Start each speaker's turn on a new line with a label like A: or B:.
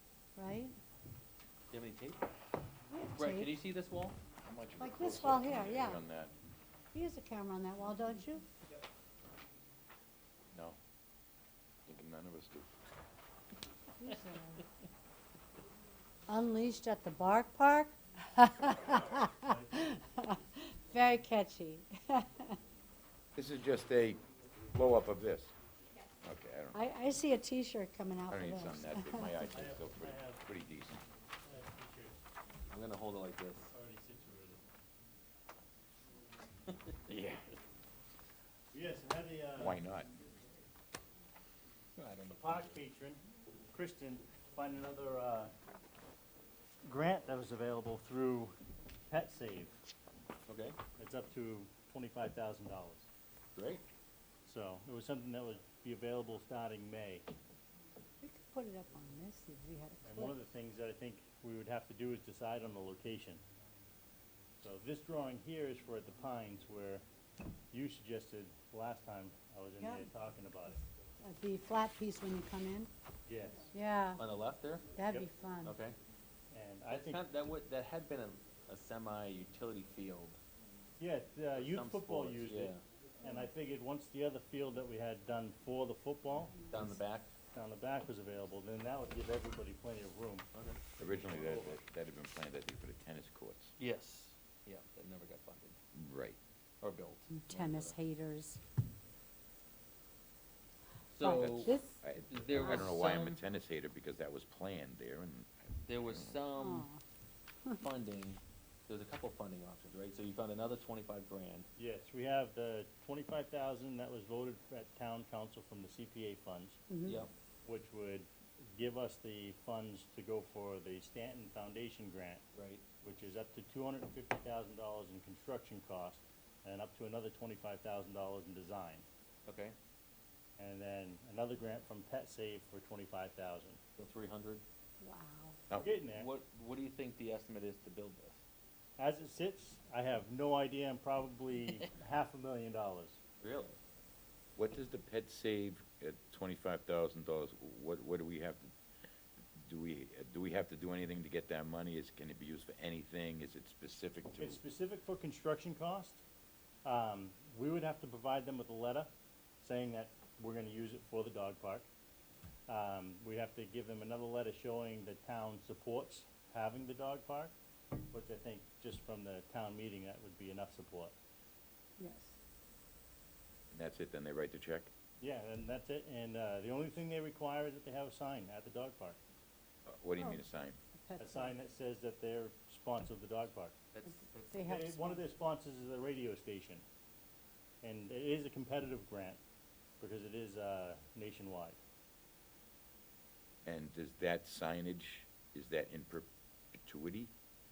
A: right?
B: Do you have any tape? Right,
A: Tape.
B: can you see this wall?
C: How much of a
A: Like this
C: close-up
A: wall
C: can
A: here,
C: you get
A: yeah.
C: On that,
A: You use a camera on that wall, don't you?
C: no. Thinking none of us do.
A: Use it. Unleashed at the Bark Park? Very catchy.
C: This is just a blow-up of this. Okay, I don't,
A: I, I see a T-shirt coming out
C: I
A: for
C: don't need
A: this.
C: something that big, my eyesight's still pretty, pretty decent.
B: I'm gonna hold it like this.
D: already situated.
C: Yeah.
D: Yes, and had the, uh,
C: Why not?
D: park patron, Kristen, find another, uh, grant that was available through Pet Save.
C: Okay,
D: It's up to twenty-five thousand dollars.
C: great.
D: So it was something that would be available starting May.
A: We could put it up on this if we had a
D: And
A: clip.
D: one of the things that I think we would have to do is decide on the location. So this drawing here is for the Pines where you suggested last time I was in
A: Yeah.
D: there talking about it.
A: Uh, The flat piece when you come in.
D: Yes.
A: Yeah,
B: On the left there?
A: that'd
D: Yep.
A: be fun.
B: Okay.
D: And I
B: That's
D: think,
B: kind- That would, that had been a, a semi-utility field.
D: yeah, uh, youth
B: Some
D: football
B: sports,
D: used
B: yeah.
D: it. And I figured once the other field that we had done for the football
B: Down the back.
D: down the back was available, then that would give everybody plenty of room.
B: Okay.
C: Originally, that, that- that had been planned, I think, for the tennis courts.
B: Yes. Yeah, that never got funded
C: Right.
B: or built.
A: You Tennis haters.
B: So,
A: But Oh, This,
C: I,
B: There
C: I
B: was
C: don't know why I'm a
B: some-
C: tennis hater, because that was planned there, and
B: there was
A: oh,
B: some funding, there was a couple funding options, right? So you found another twenty-five grand.
D: Yes, we have the twenty-five thousand that was voted at town council from the CPA funds,
A: mhm.
B: Yep.
D: which would give us the funds to go for the Stanton Foundation grant,
B: Right.
D: which is up to two hundred and fifty thousand dollars in construction costs and up to another twenty-five thousand dollars in design.
B: Okay.
D: And then another grant from Pet Save for twenty-five thousand.
B: So three hundred.
A: wow.
C: Oh.
D: Getting there.
B: What, what do you think the estimate is to build this?
D: As it sits, I have no idea, I'm probably half a million dollars.
B: Really?
C: what does the pet save at twenty-five thousand dollars? What, what do we have to, do we, do we have to do anything to get that money? Is, can it be used for anything? Is it specific to?
D: It's specific for construction costs. Um, we would have to provide them with a letter saying that we're gonna use it for the dog park. Um, we have to give them another letter showing the town supports having the dog park, which I think just from the town meeting, that would be enough support.
A: Yes.
C: And that's it, then they write the check?
D: Yeah, and that's it, and, uh, the only thing they require is that they have a sign at the dog park,
C: Uh, What do you
A: Oh.
C: mean a sign?
A: A
D: a
A: pet-
D: sign that says that they're sponsor of the dog park.
B: That's, that's
A: They have.
D: They- One of their sponsors is a radio station, and it is a competitive grant, because it is uh, nationwide.
C: And does that signage, is that in perpetuity?